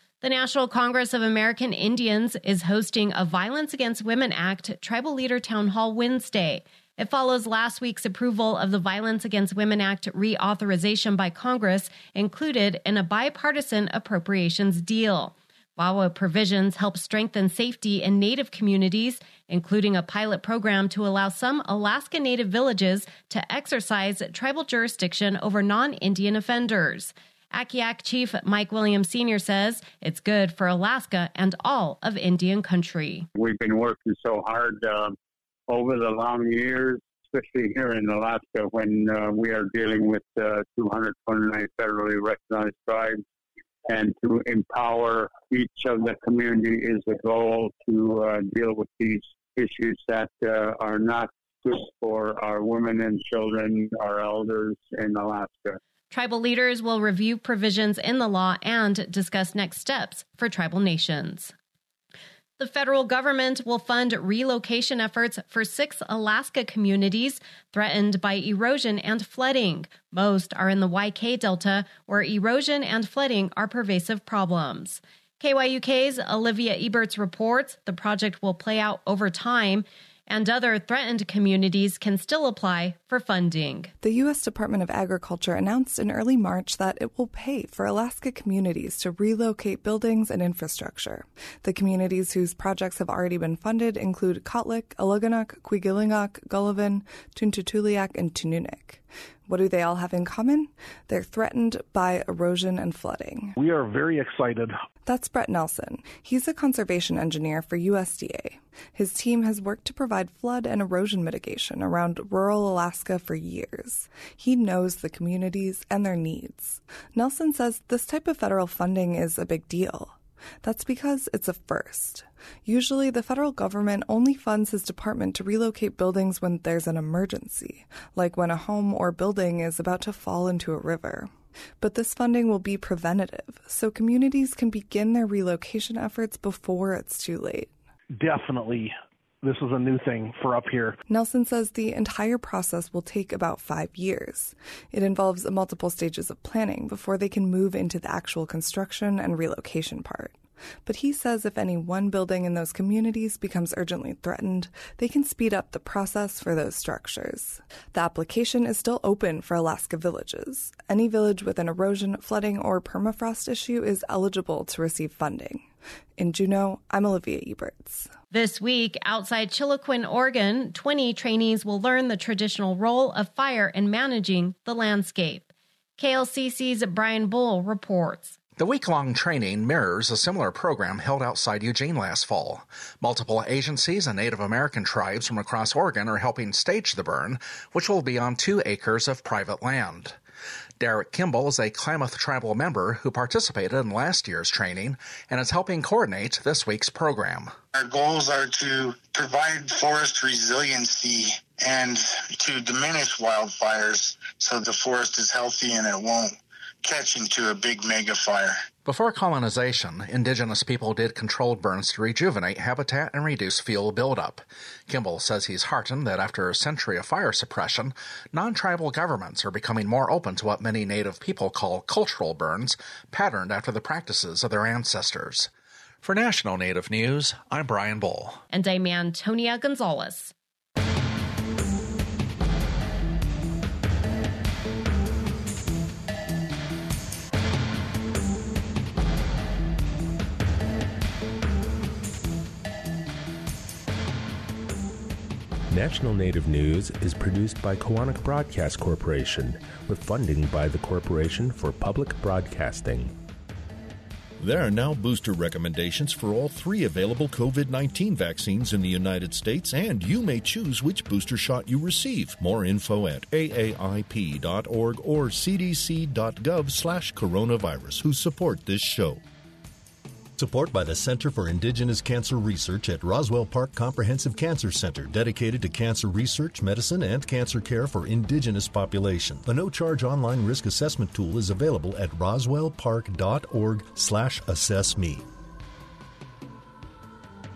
The National Congress of American Indians is hosting a Violence Against Women Act Tribal Leader Town Hall Wednesday. It follows last week's approval of the Violence Against Women Act reauthorization by Congress, included in a bipartisan appropriations deal. VAWA provisions help strengthen safety in Native communities, including a pilot program to allow some Alaska Native villages to exercise tribal jurisdiction over non Indian offenders. Akiak Chief Mike Williams Sr. says it's good for Alaska and all of Indian country. We've been working so hard uh, over the long years, especially here in Alaska when uh, we are dealing with uh, 229 federally recognized tribes and to empower each of the community is the goal to uh, deal with these issues that uh, are not good for our women and children, our elders in Alaska. Tribal leaders will review provisions in the law and discuss next steps for tribal nations. The federal government will fund relocation efforts for six Alaska communities threatened by erosion and flooding. Most are in the YK Delta, where erosion and flooding are pervasive problems. KYUK's Olivia Ebertz reports the project will play out over time and other threatened communities can still apply for funding. The U.S. Department of Agriculture announced in early March that it will pay for Alaska communities to relocate buildings and infrastructure. The communities whose projects have already been funded include Kotlik, Alakanuk, Kwigillingok, Gullivan, Tuntutuliak, and Tununak. What do they all have in common? They're threatened by erosion and flooding. We are very excited. That's Brett Nelson. He's a conservation engineer for USDA. His team has worked to provide flood and erosion mitigation around rural Alaska for years. He knows the communities and their needs. Nelson says this type of federal funding is a big deal. That's because it's a first. Usually, the federal government only funds his department to relocate buildings when there's an emergency, like when a home or building is about to fall into a river. But this funding will be preventative, so communities can begin their relocation efforts before it's too late. Definitely this is a new thing for up here. Nelson says the entire process will take about five years. It involves multiple stages of planning before they can move into the actual construction and relocation part. But he says if any one building in those communities becomes urgently threatened, they can speed up the process for those structures. The application is still open for Alaska villages. Any village with an erosion, flooding, or permafrost issue is eligible to receive funding. In Juneau, I'm Olivia Ebertz. This week, outside Chiloquin, Oregon, 20 trainees will learn the traditional role of fire in managing the landscape. KLCC's Brian Bull reports. The week long training mirrors a similar program held outside Eugene last fall. Multiple agencies and Native American tribes from across Oregon are helping stage the burn, which will be on two acres of private land. Derek Kimball is a Klamath tribal member who participated in last year's training and is helping coordinate this week's program. Our goals are to provide forest resiliency and to diminish wildfires so the forest is healthy and it won't catch to a big mega fire. Before colonization, indigenous people did controlled burns to rejuvenate habitat and reduce fuel buildup. Kimball says he's heartened that after a century of fire suppression, non tribal governments are becoming more open to what many native people call cultural burns, patterned after the practices of their ancestors. For National Native News, I'm Brian Bull. And I'm Antonia Gonzalez. National Native News is produced by Koahnic Broadcast Corporation with funding by the Corporation for Public Broadcasting. There are now booster recommendations for all three available COVID 19 vaccines in the United States, and you may choose which booster shot you receive. More info at aarp.org or cdc.gov slash coronavirus, who support this show. Support by the Center for Indigenous Cancer Research at Roswell Park Comprehensive Cancer Center, dedicated to cancer research, medicine, and cancer care for indigenous population. A no-charge online risk assessment tool is available at roswellpark.org slash assessme.